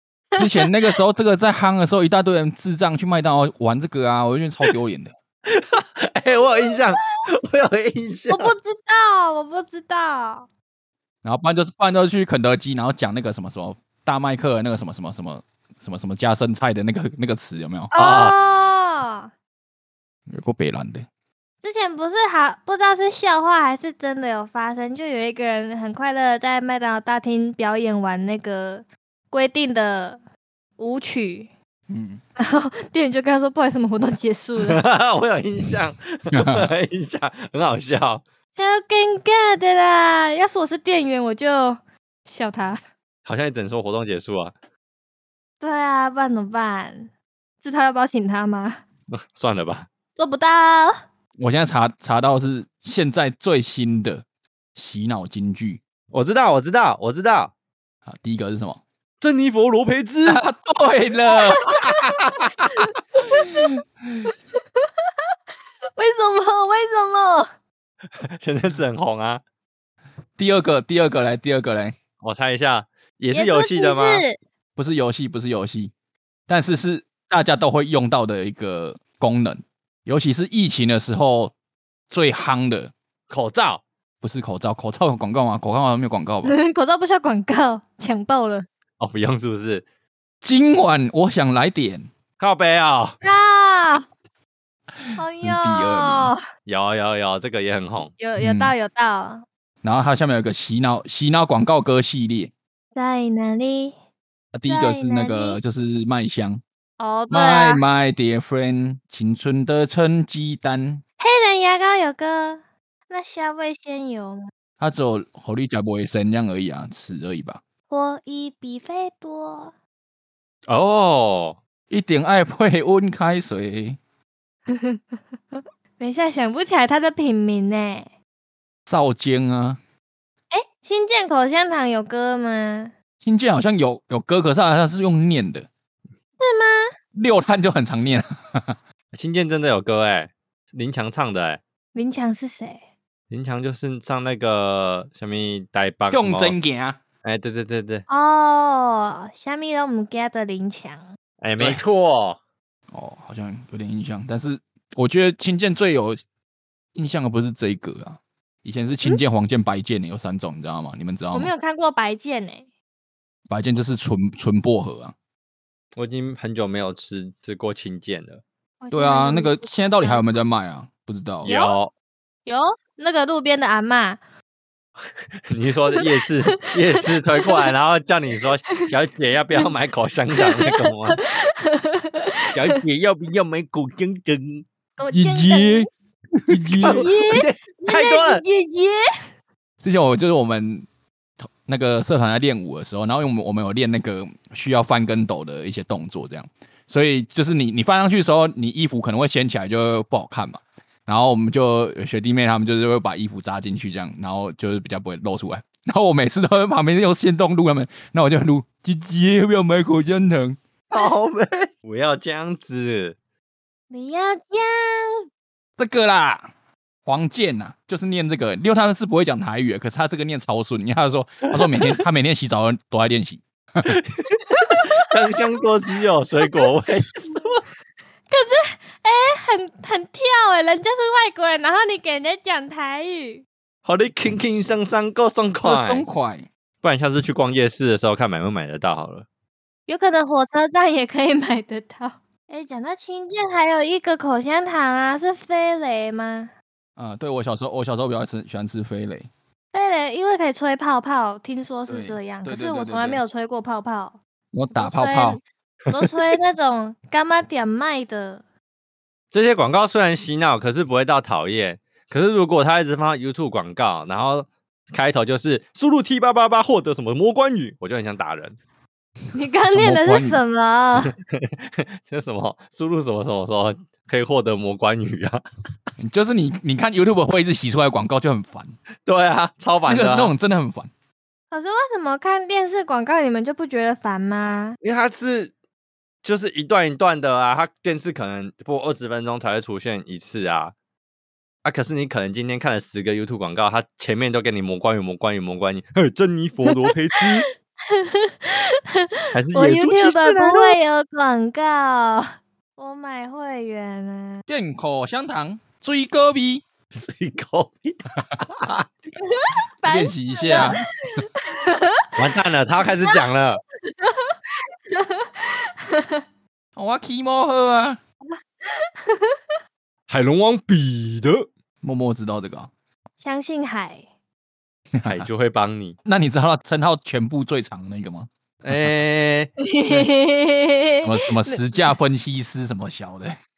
之前那个时候，这个在夯的时候，一大堆人智障去麦当劳玩这个啊， 我就觉得超丢脸的。哎、我有印象，我有印我。象不知道，我不知道。然后不然就是不然就是去肯德基，然后讲那个什么什么大麦克那个什么什么什么什么什么加生菜的那个那个词有没有？哦，有过北兰的，之前不是还不知道是笑话还是真的有发生，就有一个人很快乐地在麦当劳大厅表演完那个规定的舞曲，嗯，店员就跟他说：“不好意思，我们活动结束了。” 我有印 象，我有印象，很好笑。超尴尬的啦！要是我是店员，我就笑他。好像也只能说活动结束啊， 对啊，不然怎么办？是他要不要请他吗？算了吧。做不到。我现在查查到是现在最新的洗脑金句我知道，我知道，我知道。啊，第一个是什么？珍妮佛·罗培兹， 啊，对了，为什么？为什么？前阵子很红啊。第二个第二个来，第二个来，我猜一下，也也是游戏的吗？不是游戏，不是游戏，但是是大家都会用到的一个功能，尤其是疫情的时候最夯的，口罩，不是口罩，口罩有广告吗？口罩好像没有广告吧？ 口罩不需要广告，抢爆了哦，不用是不是？今晚我想来点，靠背哦， 啊！哎第二呦，有有有，这个也很红。有嗯有到有到，然后它下面有个洗脑洗脑广告歌系列，在哪里？啊第一个是在哪那个里就是麦香哦，对，My 啊， My Dear Friend，青春的成绩单，黑人牙膏有个那虾味鲜油吗？它只有侯丽甲不会生这样而已啊，此而已吧。我已比费多。哦，一点爱配温开水，等一下，想不起来他的品名呢、少坚啊，哎，新建口香糖有歌吗？新建好像有有歌，可是好像是用念的，是吗？六探就很常念，啊新建真的有歌哎、林强唱的哎、林强是谁？林强就是上那个什么台北什用么真行啊，哎，对对对对，哦，虾米让我们家的林强。哎，对没错，哦，好像有点印象，但是我觉得青剑最有印象的不是这一个啊，以前是青剑、黄剑、白剑，有三种，你知道吗？你们知道嗯我没吗有？看过白剑呢、白剑就是纯纯薄荷啊，我已经很久没有吃吃过青剑了。我对竟然啊，都那没个吃现在到底过还有没有在卖啊？不知道，有哦有那个路边的阿嬷， 你是说夜市夜市推过来，然后叫你说小姐要不要买口香糖那个吗？小姐要不要买口香糖？我一真的级一 级哦 太多了，爷爷，之前我就是我们同那个社团在练舞的时候，然后因为我们我们有练那个需要翻跟斗的一些动作，这样，所以就是你你翻上去的时候，你衣服可能会掀起来，就不好看嘛。然后我们就有学弟妹他们就是会把衣服扎进去这样，然后就是比较不会露出来。 然后我每次都在旁边用线动录他们，那我就录姐姐要不要买口香糖？好美！不要这样子，不要这样，这个啦，黄健呐、就是念这 个，因为他们是不会讲台语的，可是他这个念超顺，你看他说他说每天他每天洗澡都在练习。香香多汁又有水果味， 什么很很跳哎、人家是外国人，然后你给人家讲台语，好的，轻轻松松够松好快。松快。不然下次去逛夜市的时候看买不买得到好了。有可能火车站也可以买得 到。哎、讲到青酱，还有一个口香糖啊，是飞雷吗？啊，对我小时候，我小时候比较吃喜欢吃飞雷，飞雷因为可以吹泡泡，听说是对这样，对可对是对我对从来没对有吹过泡泡，我打我泡吹泡，我都吹那种干妈点卖的。 这些广告虽然洗脑，可是不会到讨厌。可是如果他一直放 YouTube 广告，然后开头就是输入 T 八八八获得什么魔关羽，我就很想打人。 你刚什念么的关是于什么？ 这什么输入什么什么什么可以获得魔关羽啊？就是你你看 YouTube 会一直洗出来广告就很烦，对啊，超那烦个的啊、这种真的很烦。可是为什么看电视广告你们就不觉得烦吗？因为它是就是一段一段的啊，它电视可能播二十分钟才会出现一次啊。啊！可是你可能今天看了十个 YouTube 广告，它前面都给你魔关羽、魔关羽、魔关羽，嘿，珍妮佛罗 培兹，还是我野猪骑士 YouTube 来不了？会有广告，我买会员啊。进口香糖追歌迷，最高逼烦练习一下。 完蛋了，他要开始讲了。哦我 k i m o 喝啊， 海龙王彼得，默默知道这个啊、相信海，海哎就会帮 你。那你知道他称号全部最长的那个吗？诶、什么什么实价分析师什么小的，